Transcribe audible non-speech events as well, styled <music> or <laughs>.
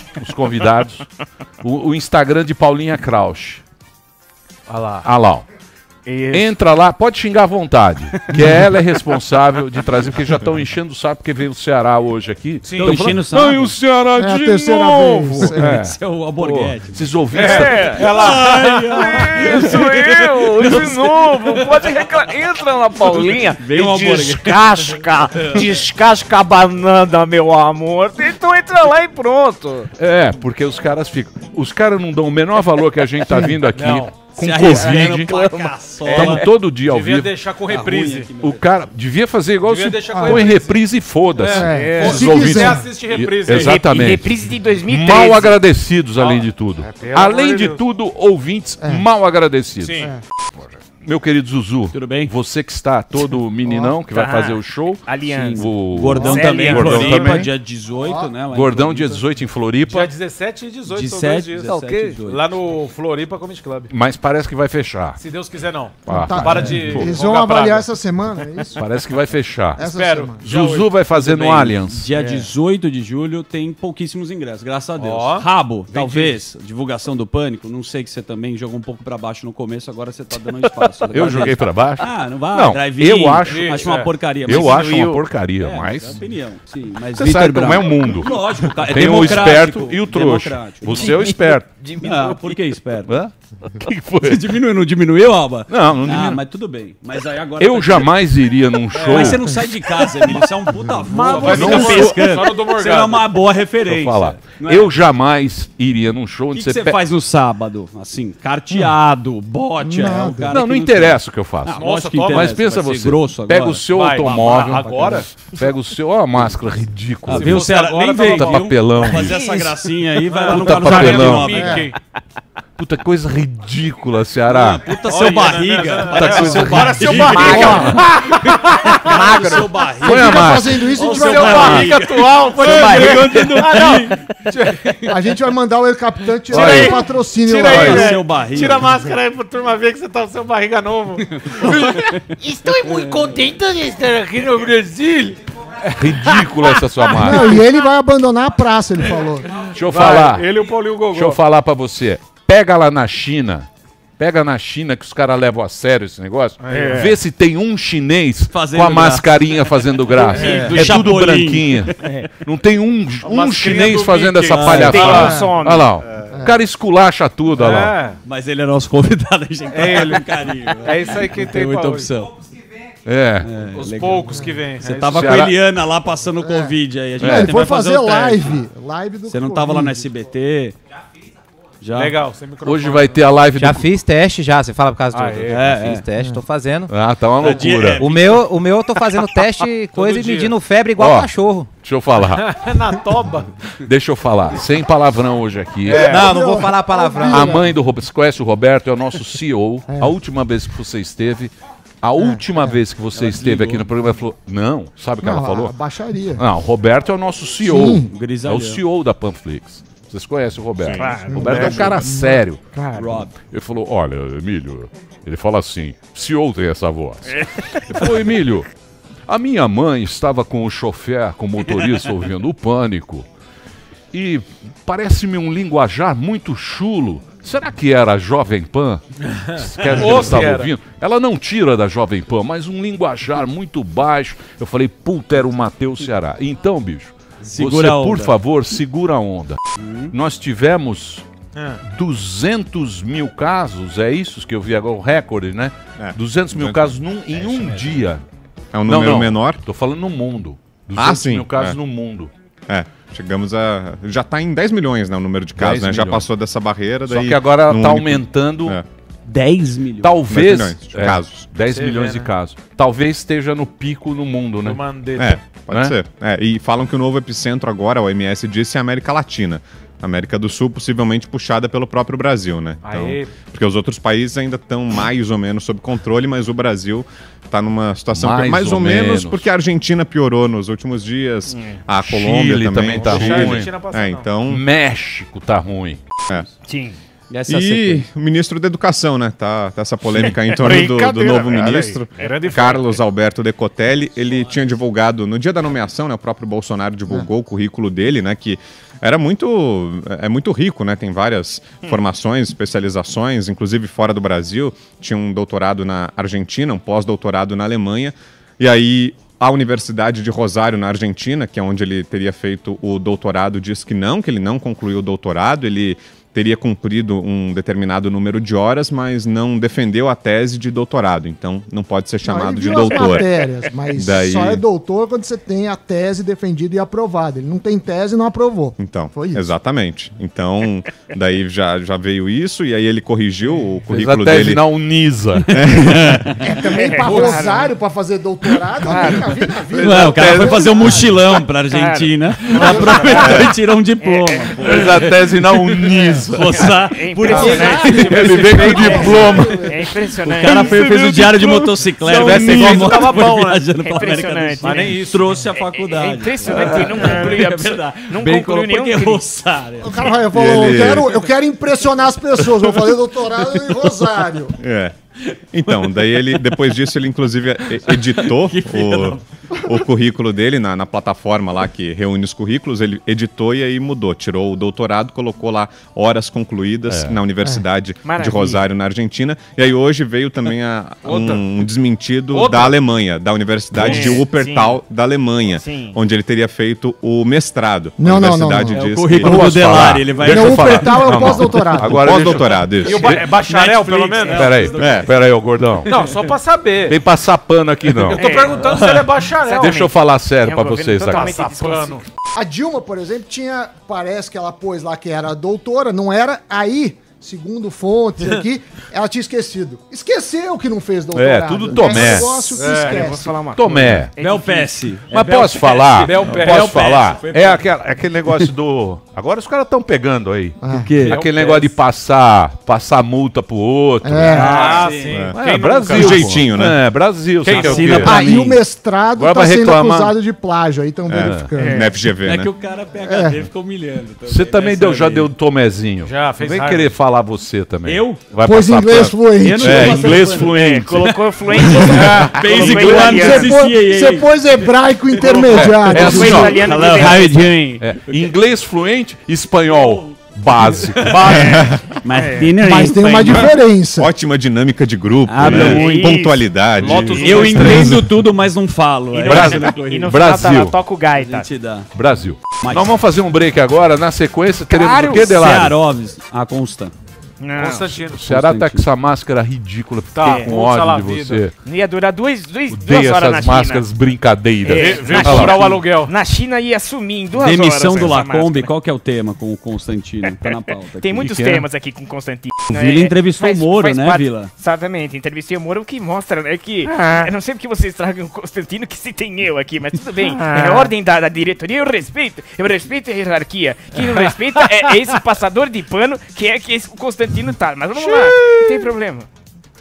os convidados. <laughs> o, o Instagram de Paulinha Krausch. Olha lá. Ah lá, ó. Entra lá, pode xingar à vontade. Que ela é responsável de trazer, porque já estão enchendo o saco, porque veio o Ceará hoje aqui. Sim. Estão enchendo o saco. Ai, o Ceará É a de terceira novo. vez. É. <laughs> Esse é o Alborguete. esses ouvintes. É, ela. Isso eu, de novo. Pode reclamar. Entra na Paulinha <laughs> Vem e descasca. descasca a banana, meu amor. Então entra lá e pronto. É, porque os caras ficam. Os caras não dão o menor valor que a gente tá vindo aqui Não. Com Se Covid. arriscando pra caçola. Estamos todo dia ao Devia vivo. deixar com Tá reprise. aqui, O cara devia fazer igual Devia se deixar com põe reprise. reprise e foda-se. É, Esses se quiser. assiste reprise aí. Exatamente. E reprise de 2013. Mal agradecidos, além de tudo. pelo Além de de Deus. tudo, ouvintes mal agradecidos. Sim. Meu querido Zuzu, Tudo bem? você que está todo <laughs> meninão, que vai Tá. fazer o show. Aliança. O Gordão Zé também. Gordão Floripa, também. dia 18, né? lá em Gordão, dia Floripa. 18 em Floripa. Dia 17 e 18 são dois 17, dias. 17 ok. e 18. Lá no Floripa Comedy Club. Mas parece que vai fechar. Se Deus quiser, não. Ah, Tá, Para é. de Eles vão avaliar praga. essa semana, é isso? Parece que vai fechar. Essa Espero. semana. Zuzu vai fazer no Allianz. Dia 18 de julho tem pouquíssimos ingressos, graças a Deus. Ó. Rabo, talvez, divulgação do pânico. Não sei que você também jogou um pouco pra baixo no começo, agora você tá dando espaço. Eu joguei pra baixo? Ah, não vai. Não, eu acho- Acho uma é. porcaria. Eu mas- acho uma porcaria, É, mas. é opinião, sim. Mas Você sabe como é o mundo. Lógico, cara, Tem o esperto e o trouxa. Você é o esperto. <laughs> Ah, por que esperto? Hã? O <laughs> que foi? Você diminuiu, não diminuiu, Alba? Não, não Ah, diminui. mas tudo bem. Mas aí agora. Eu tá- jamais iria num show. Mas você não sai de casa, Emílio. Você é um puta avô. vai ficar pescando. só no Dom Você é uma boa referência. Vou falar. É? Eu jamais iria num show O onde que, que você pe- faz no sábado? Assim, carteado, bote, é o Nada. cara Não, não interessa o que eu faço. Ah, Nossa, que Mas pensa você, grosso agora. pega o seu Vai, automóvel, vai, agora? pega o seu, ó a máscara ridícula. Ah, viu, Ceará? agora, Nem vem, Puta papelão. Fazer essa gracinha aí, vai lá no Carlos papelão. Puta coisa ridícula, Ceará. Puta seu barriga. Puta Parece coisa seu barriga. Ó, Magro. Seu barriga. Põe a máscara. fazendo isso, a gente, Seu vai, barriga. atual. Foi Seu barriga onde a gente vai mandar o El Capitão tirar o patrocínio Tira aí, seu barriga. Tira a máscara aí pra turma ver que você tá com seu barriga novo. <laughs> Estou muito contente de estar aqui no Brasil. Ridícula essa sua máscara. Não, e ele vai abandonar a praça, ele falou. Deixa eu falar. Ele e o Paulinho Gogô. Deixa eu falar pra você. Pega lá na China. Pega na China que os caras levam a sério esse negócio. É. Vê se tem um chinês Fazendo com a graça. mascarinha fazendo graça. É. Do É, tudo Chapolin. branquinha. Não tem um, um chinês do fazendo Mickey. essa Ah, palhaçada. um som. Olha lá. ó. O cara esculacha tudo, olha lá. É, Mas ele é nosso convidado, a <laughs> gente É ele. com carinho. né? é isso aí que Tem tem, muita opção. É. Os legal. poucos que vêm. Você É tava Ceará- com a Eliana lá passando o Covid aí. A gente É, ele foi fazer o teste. live. Live do Você não tava lá no. SBT? Já? Legal, sem microfone. Hoje vai ter a live Já do... fiz teste já, você fala por causa do. Ah, do- é? É, fiz é. teste, tô fazendo. Ah, tá uma É loucura. O meu, o meu eu tô fazendo <laughs> teste, coisa e dia. medindo febre igual Ó. cachorro. Deixa eu falar. <laughs> Na toba. Deixa eu falar. Sem palavrão hoje aqui. Não, não vou falar palavrão. A mãe do Roberto, você conhece o Roberto, é o nosso CEO. <laughs> A última vez que você esteve, a última vez que você esteve aqui no programa, ela falou: Não, sabe o que Não, ela falou? a baixaria. Não, o Roberto é o nosso CEO. Sim. É o CEO da Panflix. Vocês conhecem o Roberto. Claro. o Roberto é um cara sério. Rob. Ele falou: Olha, Emílio, ele fala assim: CEO tem essa voz. Ele falou: Emílio, a minha mãe estava com o chofer, com o motorista, ouvindo o pânico. E parece-me um linguajar muito chulo. Será que era a Jovem Pan? Que a gente se estava ouvindo? Ela não tira da Jovem Pan, mas um linguajar muito baixo. Eu falei, puta, era o Matheus Ceará. Então, bicho, Segura você, a onda. por favor, segura a onda. Nós tivemos Ah. 200 mil casos, é isso que eu vi agora, o recorde, né? É, 200 mil 200. casos num- em um dia. É um Não, número não. menor. Tô falando no mundo. 200 Ah, sim, mil casos é. no mundo. É, chegamos a. Já tá em 10 milhões, né? O número de casos, 10 né? Já milhões. passou dessa barreira. Só daí, que agora num tá único- aumentando É. 10 milhões. Talvez. 10 milhões de é, casos. 10 Você milhões vê, de né? casos. Talvez esteja no pico no mundo, né? É, pode Né? ser. É, e falam que o novo epicentro agora, a OMS disse, é a América Latina. América do Sul, possivelmente puxada pelo próprio Brasil, né? Aê. porque os outros países ainda estão mais ou menos sob controle, mas o Brasil está numa situação Mais que- mais ou ou, menos, menos. porque a Argentina piorou nos últimos dias, a Colômbia Chile também tá a ruim. Argentina passar, É, então. México tá ruim. Sim. É a E o ministro da Educação, né? Tá, tá essa polêmica em <laughs> torno do, do novo ministro, Carlos Alberto Decotelli. Ele tinha divulgado, no dia da nomeação, né? O próprio Bolsonaro divulgou o currículo dele, né? Que era muito, é muito rico, né? Tem várias formações, especializações, inclusive fora do Brasil. Tinha um doutorado na Argentina, um pós-doutorado na Alemanha. E aí a Universidade de Rosário, na Argentina, que é onde ele teria feito o doutorado, diz que não, que ele não concluiu o doutorado, ele teria cumprido um determinado número de horas, mas não defendeu a tese de doutorado, então não pode ser Não, chamado de doutor. matérias, mas Daí- <laughs> só é doutor quando você tem a tese defendida e aprovada. Ele não tem tese e não aprovou. Então, Foi isso. exatamente. Então, <laughs> daí já, já veio isso, e aí ele corrigiu o Fez a currículo tese dele. na Unisa. <laughs> É, também pra Rosário, pra fazer doutorado, na vida. Ué, o cara foi fazer um mochilão pra Argentina. Aproveitou e tirou um diploma. Fez a tese na Unisa. Roçar. É Por impressionante. Ele veio com o diploma. É O impressionante. cara foi, fez o diário de motocicleta. Se tivesse a feito, moto, tava bom, né? É América do impressionante, Sul. né? nem isso. Trouxe a faculdade. <laughs> É impressionante, não concluiu É não Bem concluiu nenhum crime. O cara vai falou, Ele- eu, quero, eu quero impressionar as pessoas, vou fazer doutorado em Rosário. É. Então, daí ele, depois disso, ele inclusive e- editou o, o currículo dele na, na plataforma lá que reúne os currículos, ele editou e aí mudou, tirou o doutorado, colocou lá horas concluídas na Universidade de Maravilha. Rosário, na Argentina. E aí hoje veio também a, um, um desmentido Outra. da Alemanha, da Universidade de Sim, Wuppertal da Alemanha, Sim. onde ele teria feito o mestrado. Não, a não, não, Universidade não. É o currículo que... do? Delari. Ele vai... Não, eu o falar. Pertal é o pós-doutorado. Agora Pós-doutorado, E isso. o ba- é bacharel, pelo Netflix, menos? é. Peraí, É. peraí, ô gordão. Não, só pra saber. Vem passar pano aqui não. Eu tô perguntando se ele é bacharel. Deixa eu falar sério É pra vocês aqui. pano. A Dilma, por exemplo, tinha. Parece que ela pôs lá que era doutora, não era. Aí, segundo fontes aqui, <laughs> ela tinha esquecido. Esqueceu que não fez doutorado. É, tudo Esse Tomé. negócio que Eu vou esquece. falar uma Tomé. É Bel difícil. Pesce. Mas posso falar? Posso falar? É aquele, aquele negócio do. <laughs> Agora os caras estão pegando aí. Ah. quê? Aquele negócio de passar, passar multa pro outro. É. Ah, sim. sim. É, nunca? Brasil. Um jeitinho, né? É, Brasil. Quem assina pra Aí mim. o mestrado Agora tá vai sendo reclamar. acusado de plágio, aí estão verificando. Na FGV, É né? que o cara PHD fica humilhando. Você também deu, já deu deu tomezinho. Já, fez Vem querer falar você também. Eu? Vai Pois inglês pano. fluente. É, inglês fluente. Colocou fluente. <laughs> One, italiano. Você pôs, CCA. você pôs hebraico intermediário. É assim? É, inglês fluente, espanhol básico. <laughs> Mas, dinner Mas in tem uma diferença. Ótima dinâmica de grupo, Ah, né? muito. pontualidade. Lotus Eu entendo tudo, mas não falo. E É Brasil. e no Brasil. final tá toca o gaita. Brasil. Mas- Nós vamos fazer um break agora. Na sequência, teremos Claro, o que, Delari? Cearovs. Ah, consta. Não, Constantino. O Ceará tá com essa máscara ridícula. Tá, Fiquei com ódio de você. ia durar duas, duas, duas horas na essas China. máscaras brincadeiras. É. Na cobrar China. o aluguel. Na China ia sumir em duas horas. Demissão do Lacombe. Qual que é o tema com o Constantino? Tá na pauta. aqui. Tem muitos que é? temas aqui com Constantino. O Vila entrevistou o Moro, né, Vila? Exatamente, entrevistei o Moro, o que mostra, né, que... Ah. Eu não sei porque vocês tragam o Constantino que se tem eu aqui, mas tudo bem. É ordem da, da diretoria, eu respeito. Eu respeito a hierarquia. Quem não <laughs> respeita é, é esse passador de pano que é que esse, o Constantino tá. Mas vamos lá, não tem problema.